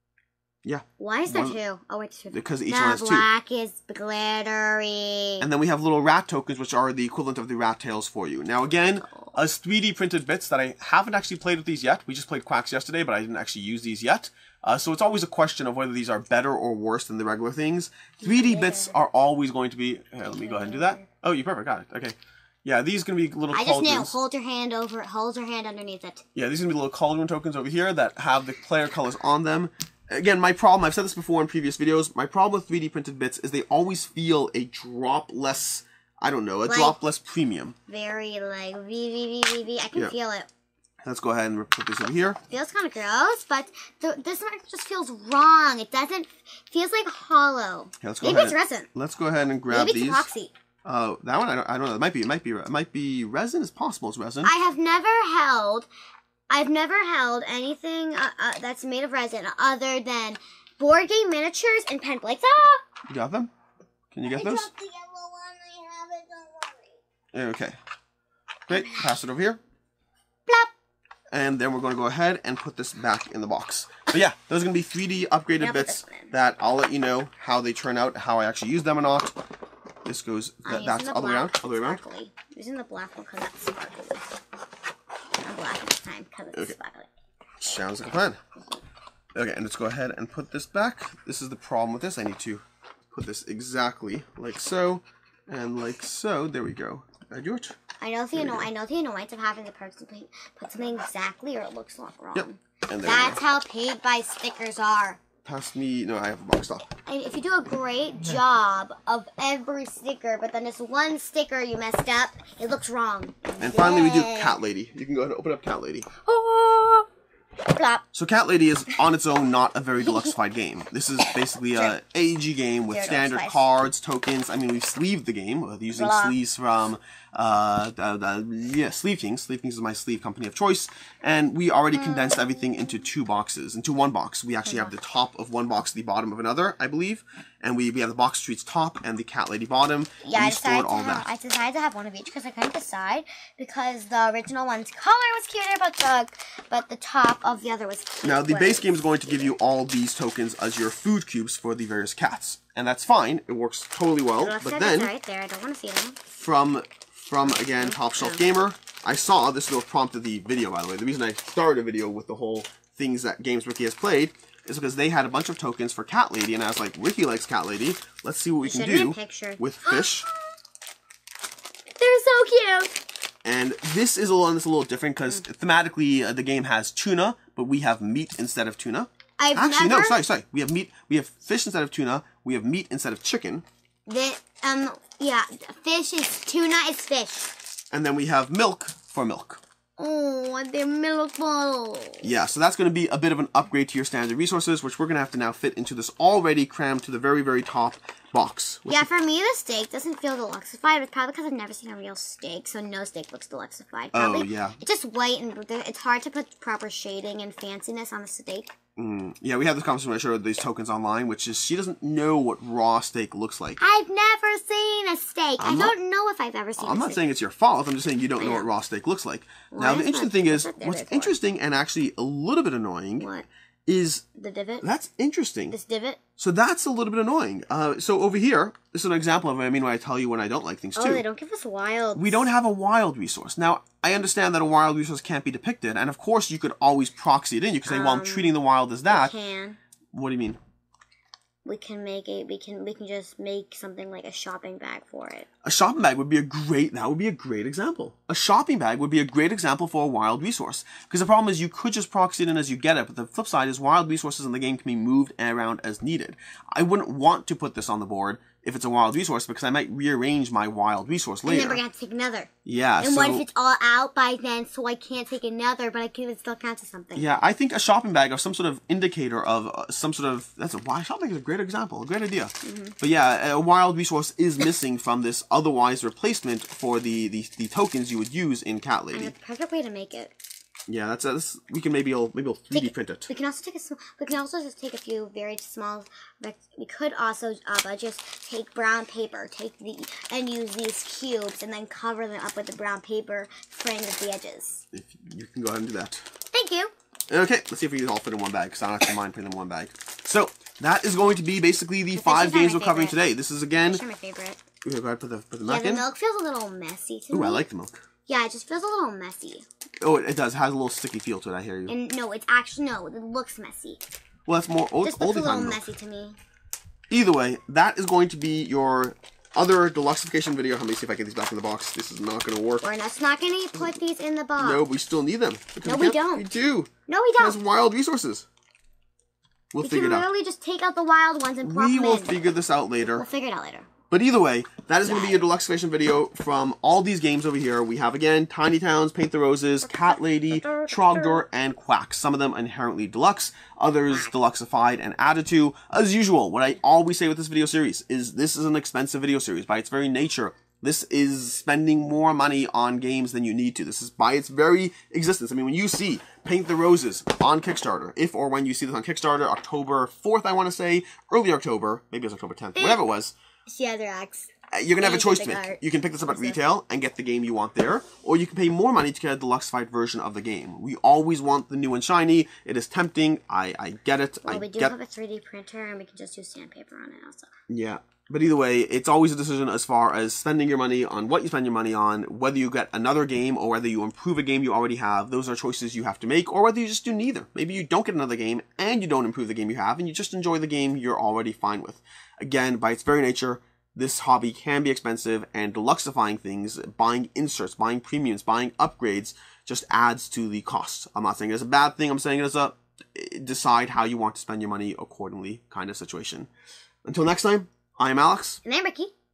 Yeah, Why is there one- two? Oh wait, two. because each the one has two. black is glittery. And then we have little rat tokens, which are the equivalent of the rat tails for you. Now, again, as 3D printed bits that I haven't actually played with these yet. We just played Quacks yesterday, but I didn't actually use these yet. Uh, so it's always a question of whether these are better or worse than the regular things. 3D bits are always going to be. Here, let me go ahead and do that. Oh, you perfect. Got it. Okay. Yeah, these are going to be little I just cauldrons. Hold your hand over. it. Hold your hand underneath it. Yeah, these are gonna be little cauldron tokens over here that have the player colors on them. Again, my problem, I've said this before in previous videos, my problem with 3D printed bits is they always feel a drop less, I don't know, a Like- drop less premium. Very like v v v v v. I can Yeah. feel it. Let's go ahead and put this over here. Feels kind of gross, but th- this one just feels wrong. It doesn't. Feels like hollow. Okay, let's go Maybe ahead. it's resin. Let's go ahead and grab Maybe it's these. epoxy. Uh, that one, I don't, I don't know. It might be, it might be, it might be resin. It's possible it's resin. I have never held. I've never held anything uh, uh, that's made of resin other than board game miniatures and pen plates. Ah! You got them? Can you get those? the yellow one. I have it. Okay. Great. Pass it over here. Plop. and then we're going to go ahead and put this back in the box. But yeah, those are going to be 3D upgraded Now bits this one in. that I'll let you know how they turn out, how I actually use them or not. This goes, I'm that's the all the way around, all the way around. Sparkly. Using the black one because that's sparkly. I'm black this time because it's Okay. sparkly. Sounds like a plan. Okay, and let's go ahead and put this back. This is the problem with this. I need to put this exactly like so, and like so. There we go. Do it? I know the I know the annoyance of having the person put, put something exactly or it looks wrong. Yep. That's how paid by stickers are. Pass me. No, I have a box stop. And if you do a great job of every sticker, but then this one sticker you messed up, it looks wrong. And finally, we do Cat Lady. You can go ahead and open up Cat Lady. Ah. Plop. So Cat Lady is on its own not a very deluxeified game. This is basically a AEG game with Zero standard cards, tokens. I mean, we've sleeved the game with using Blah. sleeves from uh, uh, uh, yeah, Sleeve Kings. Sleeve Kings is my sleeve company of choice, and we already condensed everything into two boxes, into one box. We actually have the top of one box, the bottom of another, I believe, and we, we have the box treats top and the cat lady bottom. Yeah, I decided, all have, that. I decided to have one of each because I couldn't decide because the original one's color was cuter, but the but the top of the other was cute. Now, the base game is going to give you all these tokens as your food cubes for the various cats, and that's fine. It works totally well. But then, right there. I don't want to see them. from from again Top Shelf Gamer. I saw this little prompted the video by the way. The reason I started a video with the whole things that games Rikki has played is because they had a bunch of tokens for Cat Lady, and I was like, Rikki likes Cat Lady. Let's see what we can do with fish. They're so cute. And this is a little, this is a little different because Mm. thematically uh, the game has tuna, but we have meat instead of tuna. I've Actually, never. no, sorry, sorry. We have meat. We have fish instead of tuna. We have meat instead of chicken, The, um, yeah, fish is tuna is fish. and then we have milk for milk. Oh, they're milk bottles. Yeah, so that's going to be a bit of an upgrade to your standard resources, which we're going to have to now fit into this already crammed to the very, very top box. Yeah, for me the steak doesn't feel deluxified. It's probably because I've never seen a real steak, so no steak looks deluxified. Oh, yeah. It's just white and it's hard to put proper shading and fanciness on a steak. Mm, yeah, we had this conversation when I showed these tokens online, which is she doesn't know what raw steak looks like. I've never seen a steak. I'm I don't know if I've ever seen. I'm not steak. saying it's your fault. I'm just saying you don't know oh, what raw steak looks like. now, the interesting thing is, what's for? interesting and actually a little bit annoying What is the divot? that's interesting. This divot? So that's a little bit annoying. Uh, so over here, this is an example of what I mean when I tell you when I don't like things Oh, too. they don't give us wild. we don't have a wild resource. Now, I understand that a wild resource can't be depicted, and of course you could always proxy it in. You could say, well, I'm treating the wild as that. Can What do you mean? We can make it? We can we can just make something like a shopping bag for it. A shopping bag would be a great, that would be a great example. A shopping bag would be a great example for a wild resource. Because the problem is you could just proxy it in as you get it, but the flip side is wild resources in the game can be moved around as needed. I wouldn't want to put this on the board if it's a wild resource because I might rearrange my wild resource And later. then we're gonna take another. yeah, And so, what if it's all out by then, so I can't take another, but I can still counts as something? yeah, I think a shopping bag or some sort of indicator of uh, some sort of that's a why shopping bag is a great example, a great idea. Mm-hmm. But yeah, a wild resource is missing from this otherwise replacement for the, the the tokens you would use in Cat Lady. the perfect way to make it. Yeah, that's, uh, that's we can maybe maybe we'll 3D Take- print it. We can also take a we can also just take a few very small. We could also uh, but just take brown paper, take the and use these cubes, and then cover them up with the brown paper, frame at the edges. If you can go ahead and do that. Thank you. Okay, let's see if we can all fit in one bag because I don't actually mind putting them in one bag. So that is going to be basically the five games we're covering today. This is again. These are my favorite. Okay, go ahead, put the put the milk Yeah, the in. milk feels a little messy to Ooh, me. I like the milk. Yeah, it just feels a little messy. Oh, it, it does. It has a little sticky feel to it. I hear you. And no, it's actually no, it looks messy. Well, that's more old, This looks a little milk. messy to me. Either way, that is going to be your other deluxeification video. Let me see if I get these back in the box. This is not going to work. We're not, not gonna put these in the box. No, we still need them. Because No, we can't- don't. We do. No, we don't. wild resources. We'll We figure can it out. literally just take out the wild ones and We will in. figure this out later. We'll figure it out later. But either way, that is going to be your deluxeification video from all these games over here. We have again Tiny Towns, Paint the Roses, Cat Lady, Trogdor, and Quack. Some of them inherently deluxe, others deluxeified and added to. As usual, what I always say with this video series is this is an expensive video series by its very nature. This is spending more money on games than you need to. This is by its very existence. I mean, when you see Paint the Roses on Kickstarter, if or when you see this on Kickstarter, October 4th, I want to say, early October, maybe it was October 10th, whatever it was, See other acts. uh, you're gonna have a choice to make. card. You can pick this up at retail and get the game you want there, or you can pay more money to get a deluxeified version of the game. We always want the new and shiny. It is tempting. I I get it. I we do get have a 3D printer, and we can just use sandpaper on it also. yeah. But either way, it's always a decision as far as spending your money on what you spend your money on, whether you get another game or whether you improve a game you already have. Those are choices you have to make, or whether you just do neither. Maybe you don't get another game and you don't improve the game you have, and you just enjoy the game you're already fine with. Again, by its very nature, this hobby can be expensive, and deluxifying things, buying inserts, buying premiums, buying upgrades, just adds to the cost. I'm not saying it's a bad thing. I'm saying it's a eh, decide how you want to spend your money accordingly kind of situation. Until next time, I am Alex, And I'm Rikki.